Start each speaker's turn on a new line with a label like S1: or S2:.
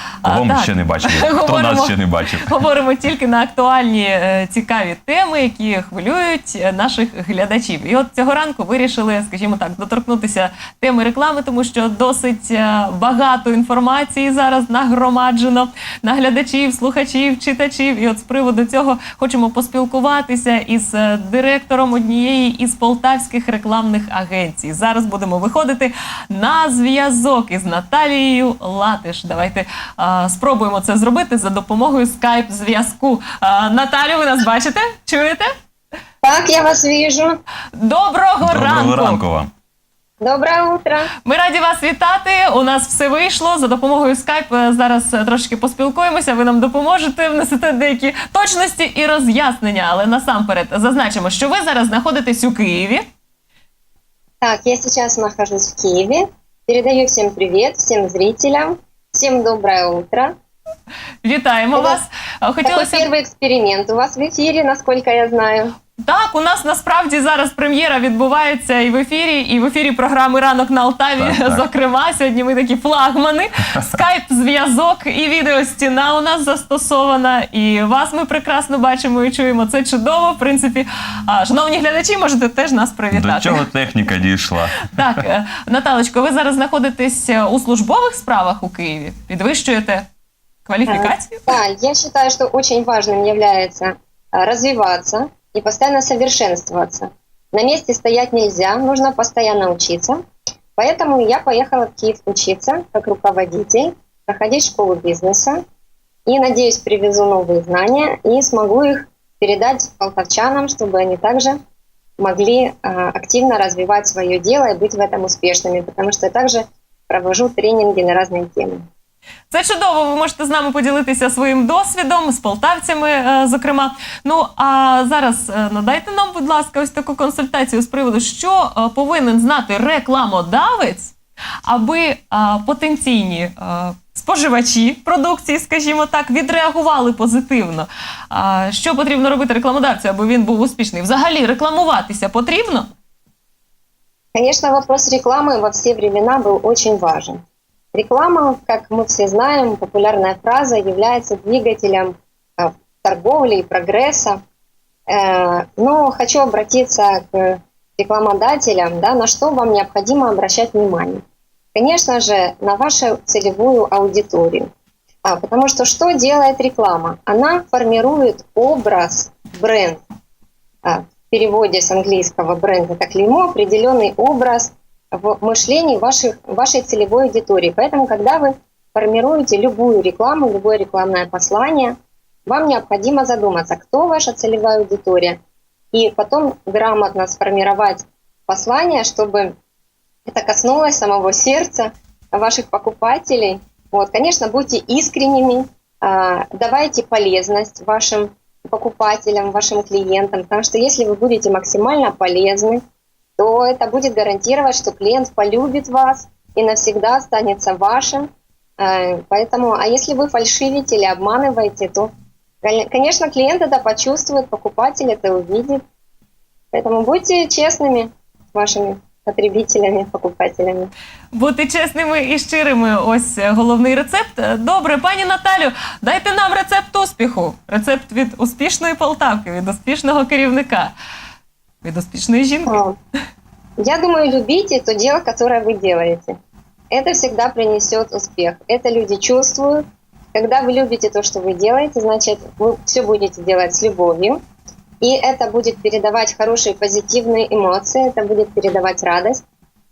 S1: А,
S2: ми
S1: так.
S2: ще не бачили? Хто
S1: Говоримо.
S2: нас ще не бачив?
S1: Говоримо тільки на актуальні е, цікаві теми, які хвилюють е, наших глядачів. І от цього ранку вирішили, скажімо так, доторкнутися теми реклами, тому що досить е, багато інформації зараз нагромаджено на глядачів, слухачів, читачів. І от з приводу цього хочемо поспілкуватися із е, директором однієї із полтавських рекламних агенцій. Зараз будемо виходити на зв'язок із Наталією Латиш. Давайте а, спробуємо це зробити за допомогою скайп-зв'язку. Наталю, ви нас бачите? Чуєте?
S3: Так, я вас вижу.
S1: Доброго,
S2: Доброго ранку вам.
S3: Доброе утро.
S1: Ми раді вас вітати. У нас все вийшло за допомогою Skype. Е, зараз е, трошки поспілкуємося. Ви нам допоможете внесете деякі точності і роз'яснення. Але насамперед зазначимо, що ви зараз знаходитесь у Києві.
S3: Так, я сейчас нахожусь в Києві. Передаю всем привіт всім зрителям. Всім доброе утро.
S1: Вітаємо вас. Хотілося Такой
S3: первый эксперимент у вас в ефірі, насколько я знаю.
S1: Так, у нас насправді зараз прем'єра відбувається і в ефірі, і в ефірі програми Ранок на Алтаві.
S2: Так, так.
S1: Зокрема, сьогодні ми такі флагмани. Скайп, зв'язок і відеостіна у нас застосована. І вас ми прекрасно бачимо і чуємо. Це чудово. В принципі, а, шановні глядачі, можете теж нас привітати.
S2: До чого техніка дійшла?
S1: Так, е, Наталочко, ви зараз знаходитесь е, у службових справах у Києві? Підвищуєте кваліфікацію?
S3: Да, я считаю, что очень важным является а, развиваться и постоянно совершенствоваться. На месте стоять нельзя, нужно постоянно учиться. Поэтому я поехала в Киев учиться как руководитель, проходить школу бизнеса. И, надеюсь, привезу новые знания и смогу их передать полтавчанам, чтобы они также могли а, активно развивать свое дело и быть в этом успешными, потому что я также провожу тренинги на разные темы.
S1: Це чудово. Ви можете з нами поділитися своїм досвідом з полтавцями, е, зокрема. Ну а зараз е, надайте нам, будь ласка, ось таку консультацію з приводу, що е, повинен знати рекламодавець, аби потенційні споживачі продукції, скажімо так, відреагували позитивно. Що потрібно робити рекламодавцю, аби він був успішний? Взагалі рекламуватися потрібно?
S3: Конечно, вопрос рекламы во все времена был очень важен. Реклама, как мы все знаем, популярная фраза, является двигателем э, торговли и прогресса. Э, Но хочу обратиться к рекламодателям, да, на что вам необходимо обращать внимание. Конечно же, на вашу целевую аудиторию. А, потому что что делает реклама? Она формирует образ, бренд. А, в переводе с английского бренд это клеймо, определенный образ в мышлении ваших, вашей целевой аудитории. Поэтому, когда вы формируете любую рекламу, любое рекламное послание, вам необходимо задуматься, кто ваша целевая аудитория, и потом грамотно сформировать послание, чтобы это коснулось самого сердца ваших покупателей. Вот, конечно, будьте искренними, а, давайте полезность вашим покупателям, вашим клиентам, потому что если вы будете максимально полезны, то это будет гарантировать, что клиент полюбит вас и навсегда останется вашим. Э, поэтому, а если вы фальшивите или обманываете, то, конечно, клиент это почувствует, покупатель это увидит. Поэтому будьте честными с вашими Потребителями, покупателями
S1: бути честными и щирими. Ось головний рецепт. Добре, пані Наталю, дайте нам рецепт успіху. Рецепт від успішної Полтавки, від успішного керівника. Підоспішної жінки.
S3: Я думаю, любите то дело, которое вы делаете. Это всегда принесет успех. Это люди чувствуют. Когда вы любите то, что вы делаете, значит, вы все будете делать с любовью. И это будет передавать хорошие позитивные эмоции, это будет передавать радость.